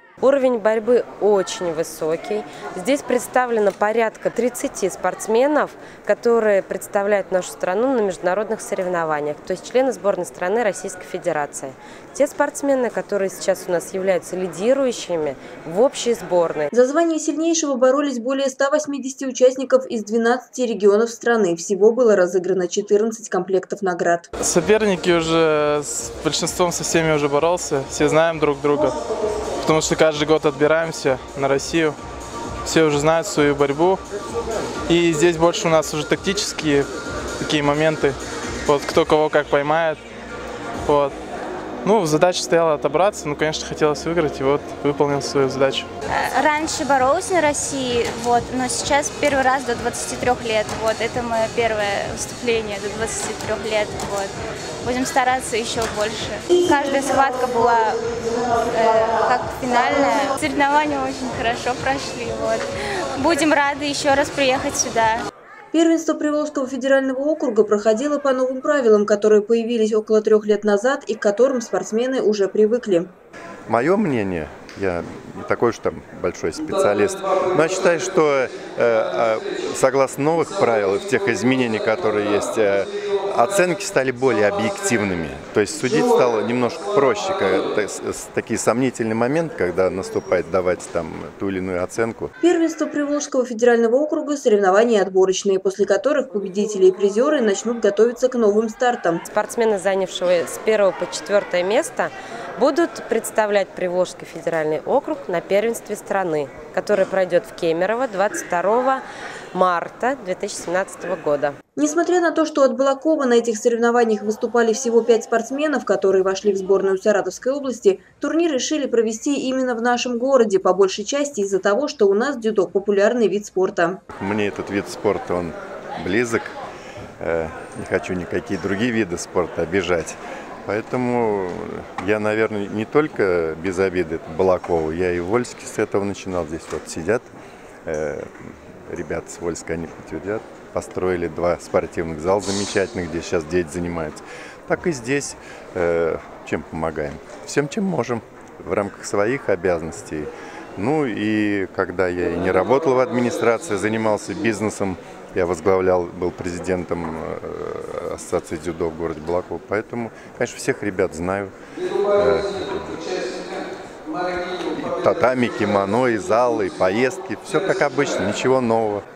Уровень борьбы очень высокий. Здесь представлено порядка 30 спортсменов, которые представляют нашу страну на международных соревнованиях, то есть члены сборной страны Российской Федерации. Те спортсмены, которые сейчас у нас являются лидирующими в общей сборной. За звание сильнейшего боролись более 180 участников из 12 регионов страны. Всего было разыграно 14 комплектов наград. Соперники уже, с большинством со всеми уже боролся, все знаем друг друга потому что каждый год отбираемся на Россию. Все уже знают свою борьбу. И здесь больше у нас уже тактические такие моменты. Вот кто кого как поймает. Вот. Ну, задача стояла отобраться, ну, конечно, хотелось выиграть, и вот выполнил свою задачу. Э, раньше боролась на России, вот, но сейчас первый раз до 23 лет, вот, это мое первое выступление до 23 лет, вот. Будем стараться еще больше. Каждая схватка была э, как финальная. Соревнования очень хорошо прошли, вот. Будем рады еще раз приехать сюда. Первенство Приволжского федерального округа проходило по новым правилам, которые появились около трех лет назад и к которым спортсмены уже привыкли. Мое мнение, я не такой уж там большой специалист, но я считаю, что э, э согласно новых правил и в тех изменениях, которые есть, э, оценки стали более объективными. То есть судить стало немножко проще. Когда, такие сомнительные моменты, когда наступает давать там ту или иную оценку. Первенство Приволжского федерального округа – соревнования отборочные, после которых победители и призеры начнут готовиться к новым стартам. Спортсмены, занявшие с первого по четвертое место, будут представлять Приволжский федеральный округ на первенстве страны, которое пройдет в Кемерово 22 марта 2017 года. Несмотря на то, что от Балакова на этих соревнованиях выступали всего пять спортсменов, которые вошли в сборную Саратовской области, турнир решили провести именно в нашем городе, по большей части из-за того, что у нас дзюдо – популярный вид спорта. Мне этот вид спорта, он близок. Э, не хочу никакие другие виды спорта обижать. Поэтому я, наверное, не только без обиды Балакову, я и в Вольске с этого начинал. Здесь вот сидят э, ребята с Вольска, они подтвердят. Построили два спортивных зала замечательных, где сейчас дети занимаются. Так и здесь э, чем помогаем? Всем, чем можем, в рамках своих обязанностей. Ну и когда я и не работал в администрации, занимался бизнесом, я возглавлял, был президентом э, Ассоциации дзюдо в городе Балакова. Поэтому, конечно, всех ребят знаю. Татами, кимоно, и залы, и поездки. Все как обычно, ничего нового.